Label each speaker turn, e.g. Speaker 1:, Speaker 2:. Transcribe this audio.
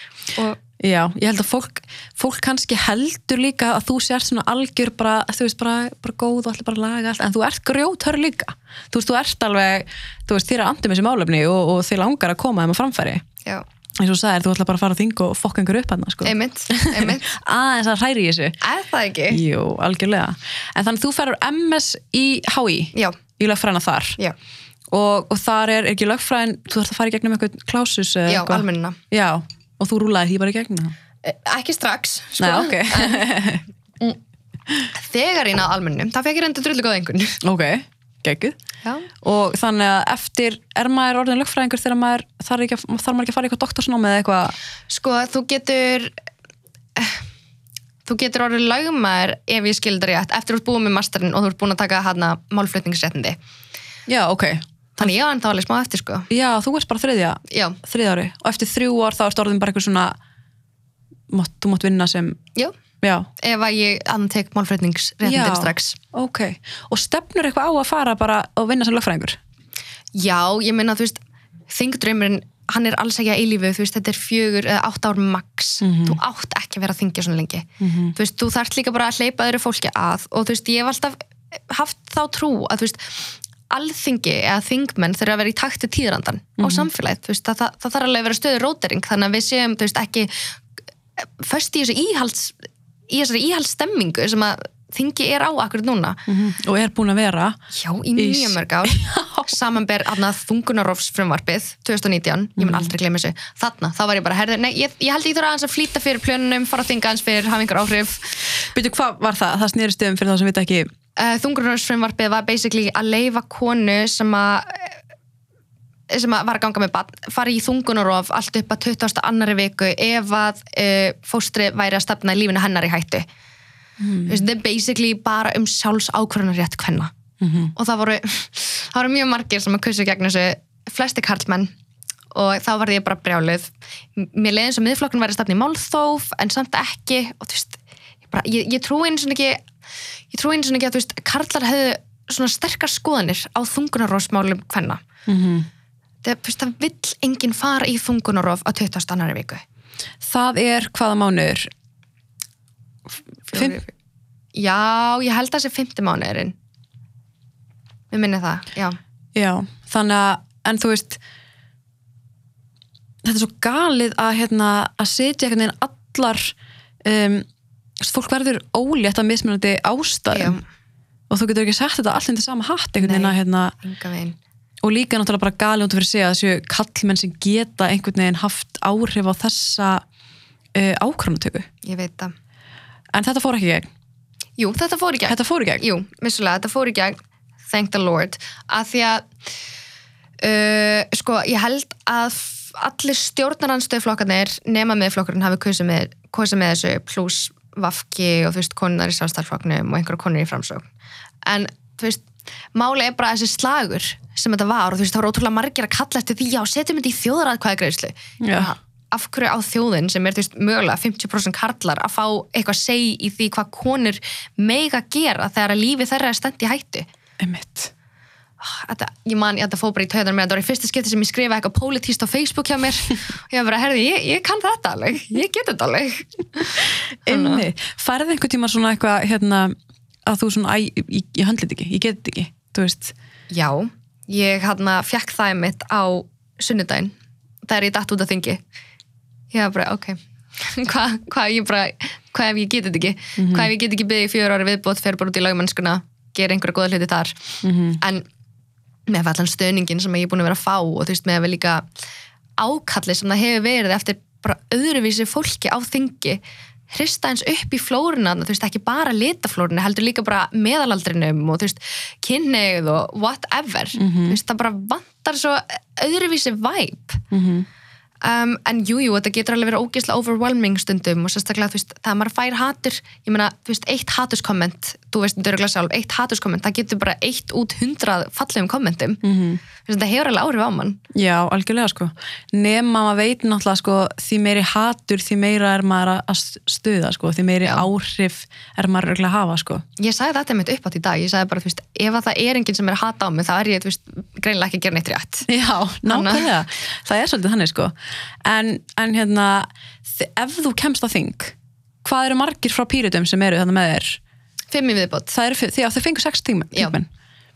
Speaker 1: Og
Speaker 2: Já, ég held að fólk, fólk kannski heldur líka að þú sért svona algjör bara, þú veist, bara, bara góð og allir bara laga allt, en þú ert grjóthör líka. Þú veist, þú ert alveg, þú veist, þér er andum þessi málefni og, og þér langar að koma þeim að framfæri.
Speaker 1: Já,
Speaker 2: eins og þú sagðir, þú ætla bara að fara að þinga og fokka einhver upp hann, sko.
Speaker 1: Einmitt, einmitt.
Speaker 2: Aðeins að hræri í þessu.
Speaker 1: Er það ekki?
Speaker 2: Jú, algjörlega, en þannig þú ferur MS í HÍ,
Speaker 1: Já,
Speaker 2: í lögfræna þar?
Speaker 1: Já,
Speaker 2: og, og þar er, er ekki lögfræðin, þú þarf að fara í gegnum eitthvað klásus eða
Speaker 1: já,
Speaker 2: eitthvað.
Speaker 1: almennina.
Speaker 2: Já, og þú rúlaði því bara í gegnum það?
Speaker 1: Eh, ekki strax sko.
Speaker 2: Nei, ok,
Speaker 1: þegar ég náði almennum, það fekk ég reynda drullu góð einhvern.
Speaker 2: Ok geggjuð.
Speaker 1: Já.
Speaker 2: og þannig að eftir er maður orðin lögfræðingur þegar maður þarf, ekki, að- þarf maður ekki að fara í eitthvað doktorsnámi eða eitthvað?
Speaker 1: Sko, þú getur eh, þú getur orðið lagmaður ef ég skildar rétt, eftir þú ert búið með masterinn og þú ert búin að taka hana málflutningsréttindi.
Speaker 2: Já, ok,
Speaker 1: þannig ég var ennþá alveg smá eftir sko.
Speaker 2: Já, þú ert bara þriðja.
Speaker 1: Já,
Speaker 2: þriðja ári og eftir þrjú ár þá ertu orðin bara eitthvað svona mátt, þú mátt vinna sem
Speaker 1: já,
Speaker 2: já,
Speaker 1: ef að ég annan tek málflutningsréttindin
Speaker 2: Já.
Speaker 1: strax.
Speaker 2: ok. Og stefnur eitthvað á að fara bara og vinna sem lögfræðingur?
Speaker 1: Já, ég meina, þú veist, þingdreymurinn, hann er alls ekki að eilífu, þú veist, þetta er fjögur eða átt ár max, þú átt ekki að vera að þingja svona lengi. Þú veist, þú þarft líka bara að hleypa öðru fólki að og þú veist, ég hef alltaf haft þá trú að, þú veist, alþingi eða þingmenn þurfa að vera í takti tíðrandan og samfélagið, þú veist, það, það, það þarf alveg að vera stöður rótering, þannig að við séum, þú veist, ekki föst í íhalds í þessari íhaldsstemmingu sem að þingi er á akkur núna.
Speaker 2: Og er búin að vera
Speaker 1: Já, í mjög
Speaker 2: Ís.
Speaker 1: mörg ár. Samanber aðnað þungunarofs frumvarpið 2019, ég mun aldrei glemja þessu. Þarna, þá var ég bara, herði, nei, ég, ég held ég þurfa aðeins að flýta fyrir plönunum, fara að þinga aðeins fyrir hafa einhver áhrif.
Speaker 2: Byrju, hvað var það? Það snerist um fyrir þá sem vita ekki
Speaker 1: uh, þungunarofs frumvarpið var basically að leifa konu sem að eh, sem að var að ganga með barn, fara í þungunarof allt upp að 20. annari viku ef að uh, fóstri væri að stefna lífinu hennar í hættu mm. þetta er basically bara um sjálfs ákvörðunarrétt hvenna
Speaker 2: Mhm.
Speaker 1: og það voru, það voru mjög margir sem að kusu gegn þessu, flesti karlmenn og þá var ég bara brjálið mér leiði eins og miðflokkun væri stafni í málþóf en samt ekki og þú veist, ég, ég, ég trúi eins og ekki ég trúi eins og ekki að þú veist, karlar hefðu svona sterkar skoðanir á þungunarófsmálum hvenna
Speaker 2: mm
Speaker 1: það, þú veist, það vill enginn fara í þungunaróf á 20. annari viku
Speaker 2: Það er hvaða mánuður? Fimm?
Speaker 1: já, ég held að það sé fymti mánuðurinn við minni það, já
Speaker 2: Já, þannig að, en þú veist þetta er svo galið að hérna, að setja allar um, fólk verður ólétt að mismunandi ástæðum. Og þú getur ekki sett þetta allir til sama hatt einhvern veginn að hérna, og líka náttúrulega bara galið út fyrir sig að þessu kallmenn sem geta einhvern veginn haft áhrif á þessa uh, ákvæmnatöku
Speaker 1: ég veit það.
Speaker 2: En þetta fór ekki í gegn,
Speaker 1: jú, þetta fór í gegn.
Speaker 2: Þetta fór í gegn?
Speaker 1: Jú, vissulega, þetta fór í gegn. Thank the Lord, að því að uh, sko, ég held að allir stjórnaranstöðflokkarnir nema miðflokkurinn hafi kosið með, með þessu pluss vafki og þú veist, konunar í sjálfstæðarflokknum og einhverja konur í framsókn en þú veist, máli er bara þessi slagur sem þetta var og þú veist, það voru ótrúlega margir að kalla eftir því, já, setjum þetta í þjóðaratkvæðagreislu
Speaker 2: Já.
Speaker 1: af hverju á þjóðin sem er þú veist, mögulega 50% karlar að fá eitthvað seg í því hvað konur mega gera þegar að lífi þeirra er stend í hættu
Speaker 2: Einmitt.
Speaker 1: Þetta, ég man, þetta fór bara í töðan með þetta var í fyrsta skipti sem ég skrifa eitthvað pólitíst á Facebook hjá mér. Og ég var bara, herði, ég, ég kann þetta alveg. Ég get þetta alveg.
Speaker 2: Einmitt. Færði einhvern tíma svona eitthvað hérna, að þú svona, æ, ég, ég höndlit ekki, ég get þetta ekki, þú veist?
Speaker 1: Já, ég hann að fjekk það mitt á sunnudaginn. Þegar ég datt út af þingi. Ég var bara, ok. Hvað hva, ég bara, hvað ef ég get þetta ekki? Hvað ef ég get ekki byggði í fjör ári viðbót fer bara út í lagmennskuna, gera einhverja góða hluti þar. En með allan stöðningin sem ég er búin að vera að fá og þú veist með að við líka ákalli sem það hefur verið eftir bara öðruvísi fólki á þingi hrista eins upp í flóruna þú veist ekki bara litaflóruna heldur líka bara meðalaldrinum og þú veist kynneið og whatever. Þú veist það bara vantar svo öðruvísi væp
Speaker 2: mm
Speaker 1: um, en jújú, jú, þetta getur alveg verið ógeðslega overwhelming stundum og sérstaklega þú veist, það að maður fær hatur ég meina, þú veist, eitt hatuskomment þú veist, þetta er sjálf, eitt hatuskomment það getur bara eitt út hundrað fallegum kommentum.
Speaker 2: -hmm.
Speaker 1: Þú veist, þetta hefur alveg áhrif á mann.
Speaker 2: Já, algjörlega sko. Nema maður veit náttúrulega sko því meiri hatur, því meira er maður að stuða sko, því meiri
Speaker 1: Já.
Speaker 2: áhrif er maður að hafa sko.
Speaker 1: Ég sagði þetta mitt upp átt í dag, ég sagði bara, þú veist, ef að það er enginn sem er að hata á mig, þá er ég, þú veist, greinilega ekki að gera neitt rétt.
Speaker 2: Já, nákvæmlega, það er svolítið þannig sko. En, en hérna ef þú kemst á þing hvað eru margir frá pýritum sem eru þannig með þér
Speaker 1: fimm í viðbót,
Speaker 2: það eru, fi- því að þau fengur sex tíma, tímen